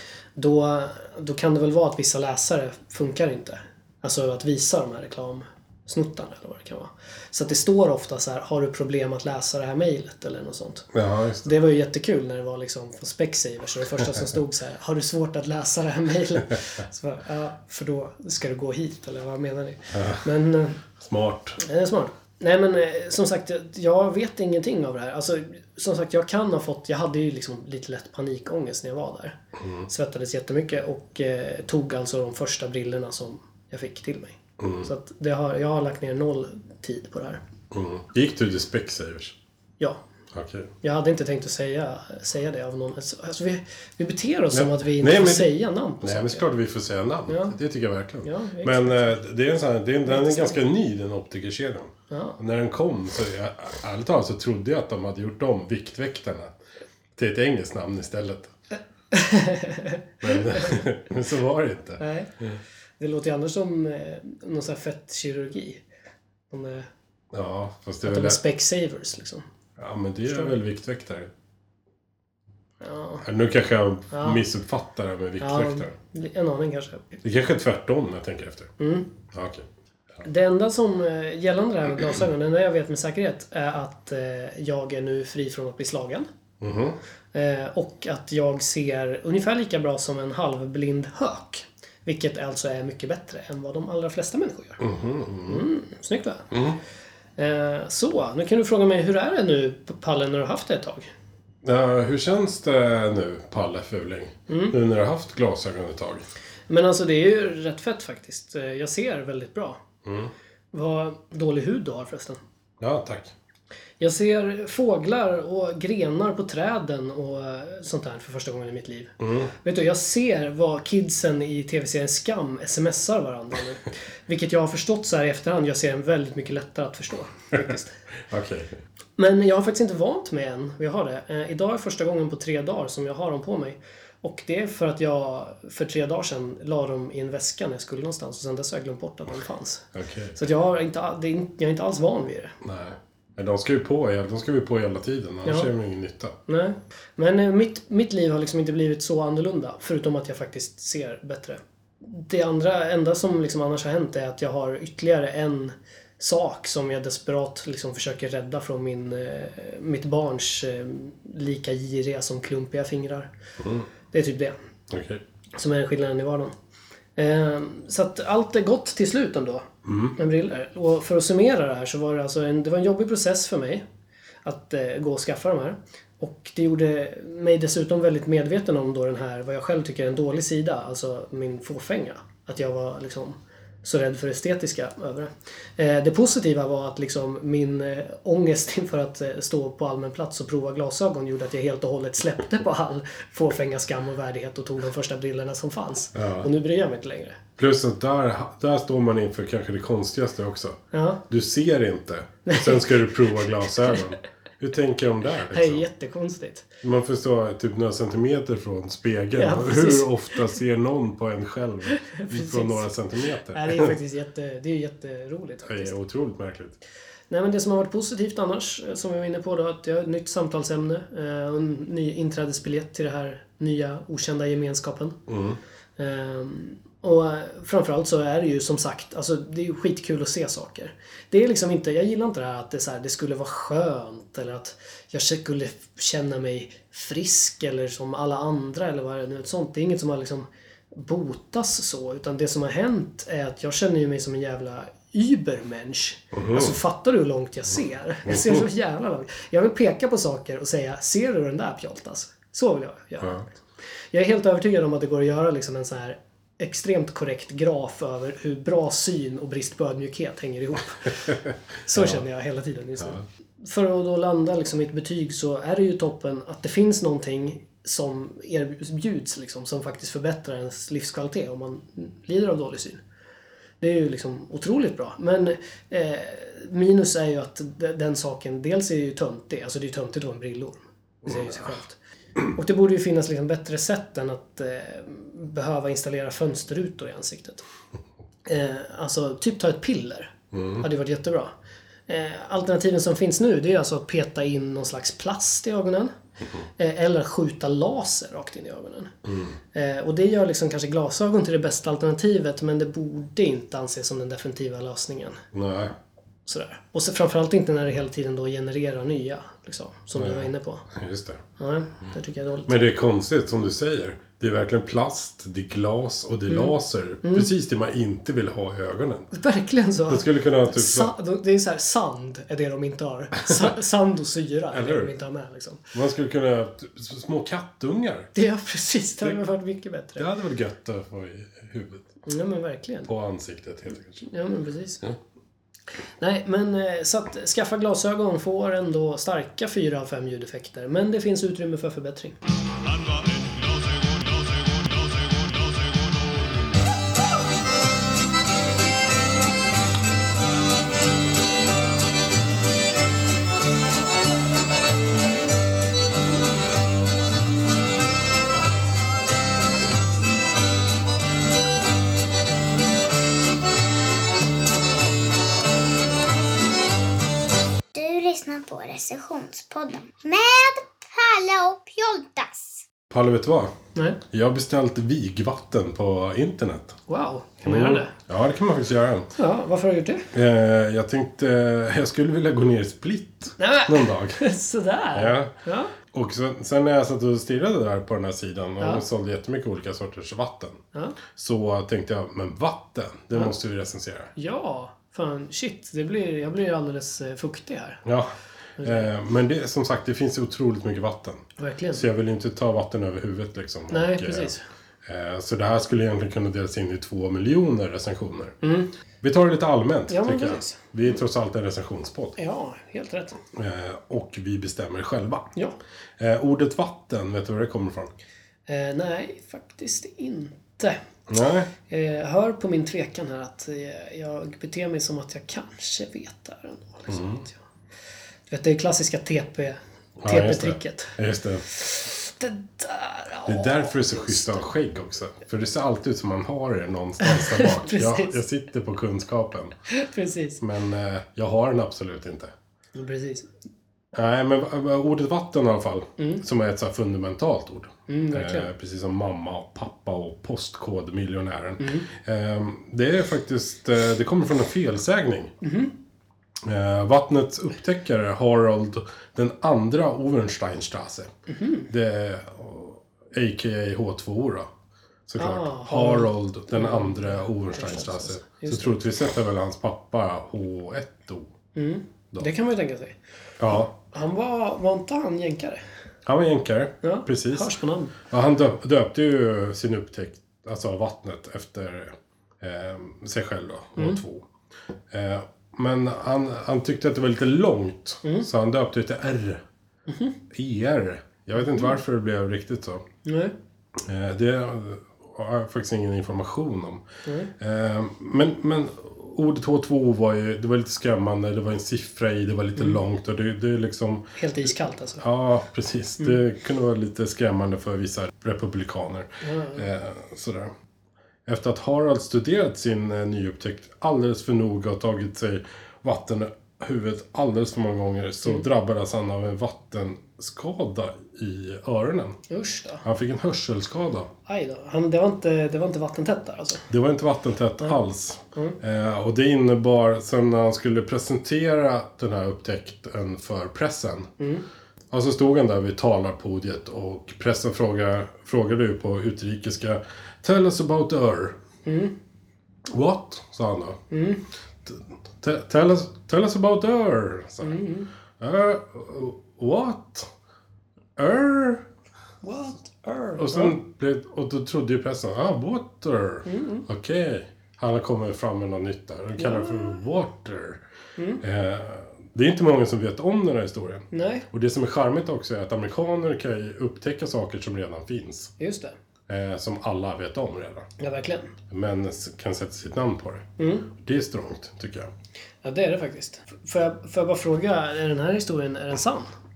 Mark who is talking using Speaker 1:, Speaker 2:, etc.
Speaker 1: Då, då kan det väl vara att vissa läsare funkar inte. Alltså att visa de här reklamsnuttarna eller vad det kan vara. Så att det står ofta så här, har du problem att läsa det här mejlet eller något sånt.
Speaker 2: Ja, just det.
Speaker 1: Det var ju jättekul när det var liksom på Specsavers så det första som stod så här Har du svårt att läsa det här mejlet? Så bara, Ja, för då ska du gå hit eller vad menar ni? Men eh,
Speaker 2: Smart.
Speaker 1: det är smart. Nej men eh, som sagt, jag vet ingenting av det här. Alltså, som sagt, jag kan ha fått, jag hade ju liksom lite lätt panikångest när jag var där. Svettades jättemycket och eh, tog alltså de första brillorna som jag fick till mig. Så att det har, jag har lagt ner noll tid på det här.
Speaker 2: Mm. Gick du till Specsavers?
Speaker 1: Ja,
Speaker 2: Okej.
Speaker 1: jag hade inte tänkt att säga, säga det av någon. Alltså, vi, vi beter oss
Speaker 2: Nej.
Speaker 1: som att vi inte
Speaker 2: Nej,
Speaker 1: får
Speaker 2: men-
Speaker 1: säga namn på
Speaker 2: Nej, men
Speaker 1: saker.
Speaker 2: såklart vi får säga namn.
Speaker 1: Ja.
Speaker 2: Det tycker jag verkligen.
Speaker 1: Ja, exakt.
Speaker 2: men eh, det är en sån här, det är, en- den är ganska ny, den optikerkedjan.
Speaker 1: Ja.
Speaker 2: När den kom, så jag, ärligt talat, så trodde jag att de hade gjort om Viktväktarna till ett engelskt namn istället. men, men så var det inte.
Speaker 1: Nej. Det låter ju annars som eh, någon sån här fettkirurgi. De är,
Speaker 2: Ja, fast det är
Speaker 1: de
Speaker 2: väl...
Speaker 1: är specsavers liksom.
Speaker 2: Ja, men det är väl Viktväktare.
Speaker 1: Ja,
Speaker 2: Nu kanske jag
Speaker 1: Ja.
Speaker 2: missuppfattar det här med
Speaker 1: ja,
Speaker 2: Viktväktare.
Speaker 1: en aning kanske. Mm.
Speaker 2: Det kanske är tvärtom när jag tänker efter. Ja, okej.
Speaker 1: Det enda som eh, gällande det här med glasögon, det enda jag vet med säkerhet är att eh, jag är nu fri från att bli slagen.
Speaker 2: Mhm.
Speaker 1: Eh, Och att jag ser ungefär lika bra som en halvblind hök. Vilket alltså är mycket bättre än vad de allra flesta människor gör. Mm, snyggt va? Eh, Så, nu kan du fråga mig hur är det nu Palle när du har haft det ett tag?
Speaker 2: Ja, hur känns det nu, Palle Fuling?
Speaker 1: Mm.
Speaker 2: Nu när du har haft glasögon ett tag?
Speaker 1: Men alltså det är ju rätt fett faktiskt. Eh, Jag ser väldigt bra. Vad dålig hud du har förresten.
Speaker 2: Ja, tack.
Speaker 1: Jag ser fåglar och grenar på träden och eh, sånt där för första gången i mitt liv. Vet du, jag ser vad kidsen i tv-serien Skam smsar varandra nu. Vilket jag har förstått så här i efterhand, jag ser den väldigt mycket lättare att förstå. Faktiskt.
Speaker 2: Okej.
Speaker 1: Men jag har faktiskt inte vant mig än vid att ha det. Eh, idag är första gången på tre dagar som jag har dem på mig. Och det är för att jag för tre dagar sedan la dem i en väska när jag skulle någonstans och sen dess har jag glömt bort att de fanns.
Speaker 2: Okej.
Speaker 1: Så att jag, har inte, all- det är inte- jag är inte alls van vid det.
Speaker 2: Nej. Men de ska ju på, de ska vi på hela tiden, annars
Speaker 1: Ja.
Speaker 2: är de ingen nytta.
Speaker 1: Nej. Men eh, mitt, mitt liv har liksom inte blivit så annorlunda, förutom att jag faktiskt ser bättre. Det andra, enda som liksom annars har hänt är att jag har ytterligare en sak som jag desperat liksom försöker rädda från min, eh, mitt barns eh, lika giriga som klumpiga fingrar. Det är typ det
Speaker 2: Okej.
Speaker 1: som är skillnaden i vardagen. Eh, så att allt är gott till slut ändå. Med briller. Och för att summera det här så var det alltså en, det var en jobbig process för mig att eh, gå och skaffa de här. Och det gjorde mig dessutom väldigt medveten om då den här, vad jag själv tycker är en dålig sida, alltså min fåfänga. Att jag var liksom så rädd för det estetiska över det. Eh, Det positiva var att liksom min eh, ångest inför att eh, stå på allmän plats och prova glasögon gjorde att jag helt och hållet släppte på all fåfänga skam och värdighet och tog de första brillorna som fanns. Och nu bryr jag mig inte längre.
Speaker 2: Plus att där, där står man inför kanske det konstigaste också.
Speaker 1: Ja.
Speaker 2: Du ser inte. Sen ska du prova glasögon. Hur tänker de där?
Speaker 1: Det här är
Speaker 2: Liksom?
Speaker 1: jättekonstigt.
Speaker 2: Man får stå typ några centimeter från spegeln.
Speaker 1: Ja, precis.
Speaker 2: Hur ofta ser någon på en själv från några centimeter?
Speaker 1: Nej, det är faktiskt jätte, det är ju jätteroligt
Speaker 2: Det
Speaker 1: faktiskt.
Speaker 2: är otroligt märkligt.
Speaker 1: Nej, men det som har varit positivt annars, eh, som vi var inne på då, att jag har ett nytt samtalsämne eh, och en ny inträdesbiljett till den här nya okända gemenskapen. Ehm, och eh, framförallt så är det ju som sagt, alltså det är ju skitkul att se saker. Det är liksom inte, jag gillar inte det här att det, är så här, det skulle vara skönt eller att jag skulle känna mig frisk eller som alla andra eller vad det nu är. Sånt. Det är inget som har liksom botas så, utan det som har hänt är att jag känner ju mig som en jävla übermensch. Alltså fattar du hur långt jag ser? Jag ser så jävla långt. Jag vill peka på saker och säga, ser du den där pjoltas? Så vill jag göra. Jag är helt övertygad om att det går att göra liksom en så här extremt korrekt graf över hur bra syn och brist på ödmjukhet hänger ihop. Så känner jag hela tiden just nu. För att då landa liksom i ett betyg så är det ju toppen att det finns någonting som erbjuds liksom, som faktiskt förbättrar ens livskvalitet om man lider av dålig syn. Det är ju liksom otroligt bra. Men eh, minus är ju att de- den saken, dels är det ju töntig, alltså det är ju töntigt att vara en brillorm. Det säger ju sig självt. Och det borde ju finnas liksom bättre sätt än att eh, behöva installera fönsterrutor i ansiktet. Eh, alltså, typ ta ett piller. Hade ju varit jättebra. Eh, alternativen som finns nu, det är alltså att peta in någon slags plast i ögonen. Eh, eller skjuta laser rakt in i ögonen. Eh, och det gör liksom kanske glasögon till det bästa alternativet, men det borde inte anses som den definitiva lösningen.
Speaker 2: Nej.
Speaker 1: Sådär. Och så framförallt inte när det hela tiden då genererar nya, liksom, som du var inne på.
Speaker 2: Just det.
Speaker 1: Nej, det tycker jag är dåligt.
Speaker 2: Men det är konstigt som du säger. Det är verkligen plast, det är glas och det är
Speaker 1: Mm.
Speaker 2: laser. Precis det man inte vill ha i ögonen.
Speaker 1: Verkligen så.
Speaker 2: Man skulle kunna ha typ...
Speaker 1: Sa- de- det är så här, sand är det de inte har. Sa- sand och syra är
Speaker 2: Eller
Speaker 1: det
Speaker 2: hur?
Speaker 1: de inte har med. Liksom.
Speaker 2: Man skulle kunna ha typ s- små kattungar.
Speaker 1: Det är precis, det hade varit mycket bättre.
Speaker 2: Det hade varit gött att få i huvudet.
Speaker 1: Ja men verkligen.
Speaker 2: På ansiktet helt enkelt.
Speaker 1: Ja men precis. Nej men eh, så att skaffa glasögon får ändå starka 4 av 5 ljudeffekter. Men det finns utrymme för förbättring.
Speaker 3: Du lyssnar på Recessionspodden med Palle och Pjoltas.
Speaker 2: Palle, vet du vad?
Speaker 1: Nej.
Speaker 2: Jag har beställt vigvatten på internet. Mm.
Speaker 1: Wow, kan man göra det?
Speaker 2: Ja, det kan man faktiskt göra.
Speaker 1: Ja, varför har du gjort det?
Speaker 2: Eh, jag tänkte... eh, Jag skulle vilja gå ner i split
Speaker 1: Nej, men-
Speaker 2: någon dag.
Speaker 1: Sådär.
Speaker 2: Ja.
Speaker 1: Ja.
Speaker 2: Och sen, sen när jag satt och stirrade där på den här sidan och
Speaker 1: Ja.
Speaker 2: sålde jättemycket olika sorters vatten.
Speaker 1: Ja.
Speaker 2: Så tänkte jag, men vatten, det måste vi recensera.
Speaker 1: ja, fan shit. Det blir, jag blir alldeles eh, fuktig här.
Speaker 2: Ja. Eh, men det, som sagt, det finns ju otroligt mycket vatten.
Speaker 1: Verkligen.
Speaker 2: Så jag vill ju inte ta vatten över huvudet liksom.
Speaker 1: Nej,
Speaker 2: Och, eh,
Speaker 1: precis.
Speaker 2: Eh, så det här skulle egentligen kunna delas in i två miljoner recensioner. Vi tar det lite allmänt,
Speaker 1: Mm. Ja, men
Speaker 2: tycker jag.
Speaker 1: precis.
Speaker 2: Vi är trots allt en recensionspodd.
Speaker 1: Ja, helt rätt.
Speaker 2: Eh, och vi bestämmer själva.
Speaker 1: Ja.
Speaker 2: Eh, ordet vatten, vet du var det kommer ifrån?
Speaker 1: Eh, nej, faktiskt inte.
Speaker 2: Nej.
Speaker 1: Eh, hör på min tvekan här att eh, jag beter mig som att jag kanske vet det här ändå. Liksom, att jag, du vet, det är klassiska TP,
Speaker 2: Mm. Ja, just det.
Speaker 1: TP-tricket.
Speaker 2: Just det.
Speaker 1: det. där, ja.
Speaker 2: Det är därför det är så schysst att ha skägg också. För det ser alltid ut som man har det någonstans där bak. jag,
Speaker 1: Precis.
Speaker 2: jag sitter på kunskapen.
Speaker 1: Precis.
Speaker 2: Men eh, jag har den absolut inte.
Speaker 1: Precis.
Speaker 2: Nej, men va- va- ordet vatten i alla fall. Som är ett så här fundamentalt ord.
Speaker 1: Mm.
Speaker 2: Eh,
Speaker 1: verkligen.
Speaker 2: precis som mamma och pappa och postkodmiljonären.
Speaker 1: Mm.
Speaker 2: Eh, det är faktiskt, eh, det kommer från en felsägning.
Speaker 1: Mm-hmm.
Speaker 2: Eh, vattnets upptäckare Harald den andra Ovensteinstrasse.
Speaker 1: Mm-hmm.
Speaker 2: Det är eh, a.k.a. H2O då. Såklart.
Speaker 1: Ah,
Speaker 2: Harald den andra Ovensteinstrasse. Så troligtvis heter väl hans pappa H1O.
Speaker 1: Det kan man ju tänka sig.
Speaker 2: Ja,
Speaker 1: Han var, var inte han jänkare?
Speaker 2: han var jänkare.
Speaker 1: Ja,
Speaker 2: Precis.
Speaker 1: Hörs på namn.
Speaker 2: Ja, han döp, döpte ju sin upptäckt, alltså vattnet, efter eh, sig själv då, och två. Eh, men han, han tyckte att det var lite långt, så han döpte det till R. ER. Jag vet inte varför det blev riktigt så.
Speaker 1: Nej.
Speaker 2: Eh, Det har jag faktiskt ingen information om. Eh, Men, men ordet H2O var ju, det var lite skrämmande, det var en siffra i, det var lite långt och det, det är liksom,
Speaker 1: Helt iskallt alltså.
Speaker 2: ja precis, det kunde vara lite skrämmande för vissa republikaner. Eh, Sådär. Efter att Harald studerat sin eh, nyupptäckt alldeles för noga och tagit sig vatten i huvudet alldeles för många gånger så drabbades han av en vattenskada i öronen.
Speaker 1: Usch då.
Speaker 2: Han fick en hörselskada.
Speaker 1: Aj då. Han, det, var inte, det var inte vattentätt där alltså.
Speaker 2: Det var inte vattentätt alls. Eh, och det innebar, sen när han skulle presentera den här upptäckten för pressen. Ja, så stod han där vid talarpodiet och pressen frågade, frågade ju på utrikiska Tell us about the Ur. What? sa han då. "T- t- Tell us, tell us about the Ur. sa han. "Eh, what? Ur?
Speaker 1: What? Earth?
Speaker 2: Och, sen blev, och då trodde ju pressen, ah, water.
Speaker 1: Mm.
Speaker 2: Okej. Han har kommit fram med något nytt där. De kallar det för water.
Speaker 1: Mm.
Speaker 2: Eh, det är inte många som vet om den här historien.
Speaker 1: Nej,
Speaker 2: Och det som är charmigt också är att amerikaner kan ju upptäcka saker som redan finns.
Speaker 1: just det.
Speaker 2: Eh, som alla vet om redan.
Speaker 1: Ja, verkligen.
Speaker 2: Men s- kan sätta sitt namn på det.
Speaker 1: Mm.
Speaker 2: Det är strångt, tycker jag.
Speaker 1: Ja, det är det faktiskt. F- Får jag, får jag bara fråga, är den här historien är den sann?